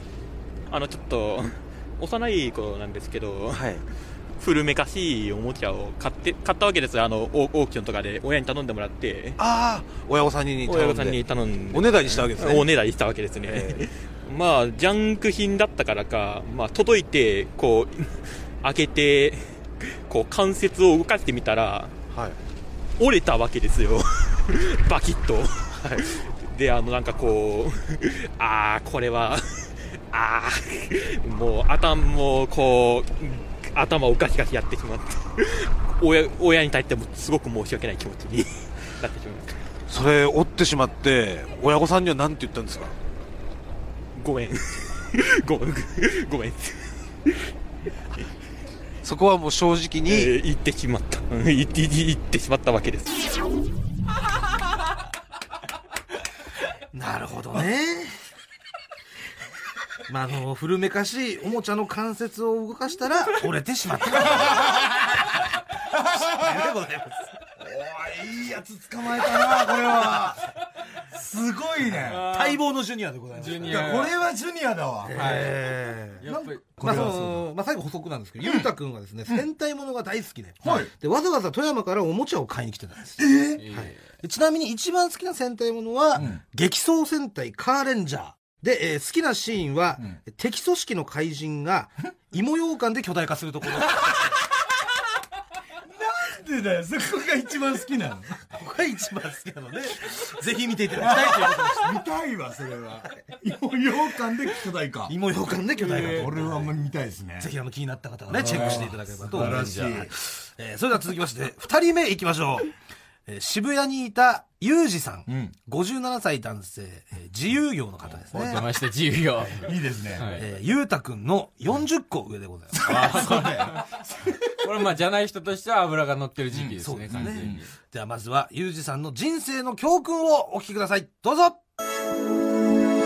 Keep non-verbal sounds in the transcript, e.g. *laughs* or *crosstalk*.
あの、ちょっと、幼い頃なんですけど、はい古めかしいおもちゃを買って、買ったわけですよあの、オーオークションとかで親に頼んでもらって、ああ親御さんに頼んで親御さんに頼んで。おねだりしたわけですねおねだりしたわけですね。え *laughs* まあ、ジャンク品だったからか、まあ、届いて、こう、 *laughs* 開けて、こう、関節を動かしてみたら、はい折れたわけです *laughs* よ。バキッと。で、あの、なんかこう、 *laughs* あー、これは、 *laughs* あー、もう、頭も、こう、頭をガシガシやってしまって、親、親に対してもすごく申し訳ない気持ちになってしまいました。それ折ってしまって親御さんには何て言ったんですかごめん。 *laughs* ごめん。ごめん。そこはもう正直に、えー言ってしまった。 *laughs* うん言って、言ってしまったわけです。なるほどね。まあ、あの、古めかしいおもちゃの関節を動かしたら折れてしまった。失 *laughs* 敗でございます。おいいやつ捕まえたな、これは。すごいね。待望のジュニアでございまい。す。ジュいニや、ア。これはジュニアだわ。ええやっぱり、まこれあ、そはそうだの、まあ、最後補足なんですけど、ゆうたくんはですね、戦隊ものが大好きで、はいで、わざわざ富山からおもちゃを買いに来てたんです。はいでちなみに一番好きな戦隊ものは、激走戦隊カーレンジャー。で、えー好きなシーンは、敵組織の怪人が、芋羊羹で巨大化するところ。なんでだよ、そこが一番好きなの。ここが一番好きなので、ぜひ見ていただきたいと *laughs* いうことで見たいわ、それは。洋館で巨大化。芋羊羹で巨大化ということで俺はあんまり見たいですね。ぜひあの気になった方はね、チェックしていただければと素思い晴まらす。しい。えーそれでは続きまして、二人目いきましょう。えー渋谷にいたユージさん、ん57歳男性、えー自由業の方ですね出。ました、自由業。いいですね。はいえー、ゆうたくんの40個上でございます。そうね。これ、まあ、じゃない人としては油が乗ってる時期ですね、完全に。ではまずは、ゆうじさんの人生の教訓をお聞きください。どうぞ